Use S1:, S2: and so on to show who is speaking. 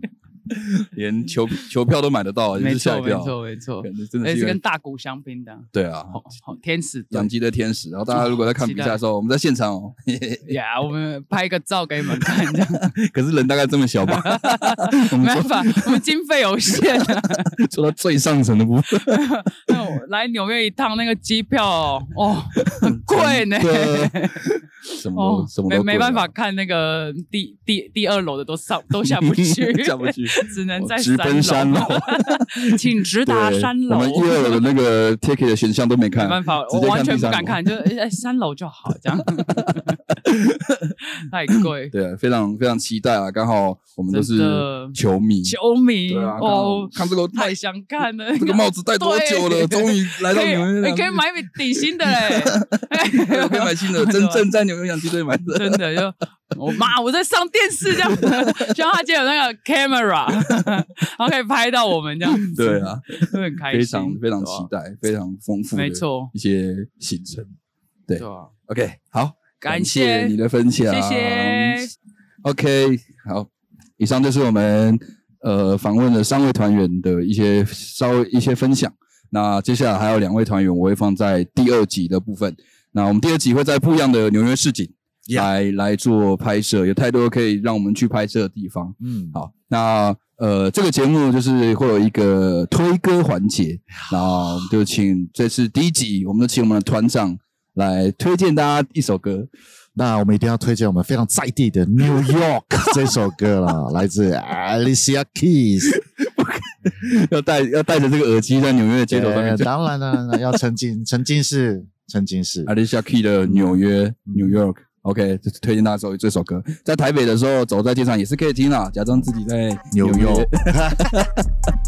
S1: 连球球票都买得到，啊就
S2: 没
S1: 是吓
S2: 错，
S1: 一
S2: 没
S1: 跳，
S2: 错，没错
S1: 感，觉真的
S2: 也
S1: 是一
S2: 是
S1: 个
S2: 跟大鼓相拼的。
S1: 对啊，
S2: 好，好，天使队
S1: 养鸡的天使。然后大家如果在看比赛的时候，我们在现场哦， 嘿嘿
S2: 呀，我们拍一个照给你们看，这样
S1: 可是人大概这么小 吧， 我们
S2: 没办
S1: 坐
S2: 法， 我们经费有限啊。
S1: 坐到最上层的部分。
S2: 那我来纽约一趟，那个机 票哦，哦很贵呢。
S1: 对，什么
S2: 哦
S1: 都什，么
S2: 没
S1: 都
S2: 没
S1: 贵
S2: 办
S1: 啊
S2: 法，看那个第第第二楼的都上都下不 去，
S1: 下不去
S2: 只能
S1: 我
S2: 在
S1: 直奔
S2: 三
S1: 楼。
S2: 请直达
S1: 对
S2: 三楼。
S1: 我们一二楼的那 个 ticket 的选项都没看，
S2: 没办法，
S1: 直
S2: 我
S1: 接
S2: 完全
S1: 第
S2: 不
S1: 三
S2: 敢
S1: 楼。
S2: 看，就哎三楼就好 这样，太贵。
S1: 对，非常非常期待啊！刚好我们都是
S2: 真的
S1: 球迷，
S2: 球迷
S1: 对啊，刚好
S2: 哦，
S1: 看这个
S2: 太
S1: 太
S2: 想看了，
S1: 这个帽子戴多久 了，
S2: 对
S1: 终于来到
S2: 可以
S1: 纽约了，
S2: 你可以买底薪的嘞，
S1: 对，我可以买新的，真正在纽有相机对满的。
S2: 真的就我妈我在上电视这样，希望他今天有那个 camera，然 后可以拍到我们这样子，
S1: 对，啊，
S2: 会很开心，
S1: 非常非常
S2: 对啊
S1: 期待，非常丰富，
S2: 没，错，
S1: 一些行程。对
S2: 对啊，
S1: OK，好，
S2: 感
S1: 谢
S2: 谢
S1: 你的分享，
S2: 谢谢。
S1: OK，好，以上就是我们呃访问的三位团员的一些稍微一些分享。那接下来还有两位团员，我会放在第二集的部分。那我们第二集会在不一样的纽约市景
S3: Yeah
S1: 来来做拍摄，有太多可以让我们去拍摄的地方。
S3: 嗯，
S1: 好，那呃，这个节目就是会有一个推歌环节，然后我们就请这次第一集，我们就请我们的团长来推荐大家一首歌。
S3: 那我们一定要推荐我们非常在地的 New York 这首歌了，来自 Alicia Keys。
S1: 要戴要戴着这个耳机在纽约的街头上面
S3: 呃
S1: 讲。
S3: 当然了，当然要沉浸，沉浸式，沉 浸式。
S1: Alicia Key 的《纽约》（New York）。OK，这推荐大家这首这首歌，在台北的时候走在街上也是可以听啦，假装自己在纽
S3: 纽
S1: 约
S3: 约。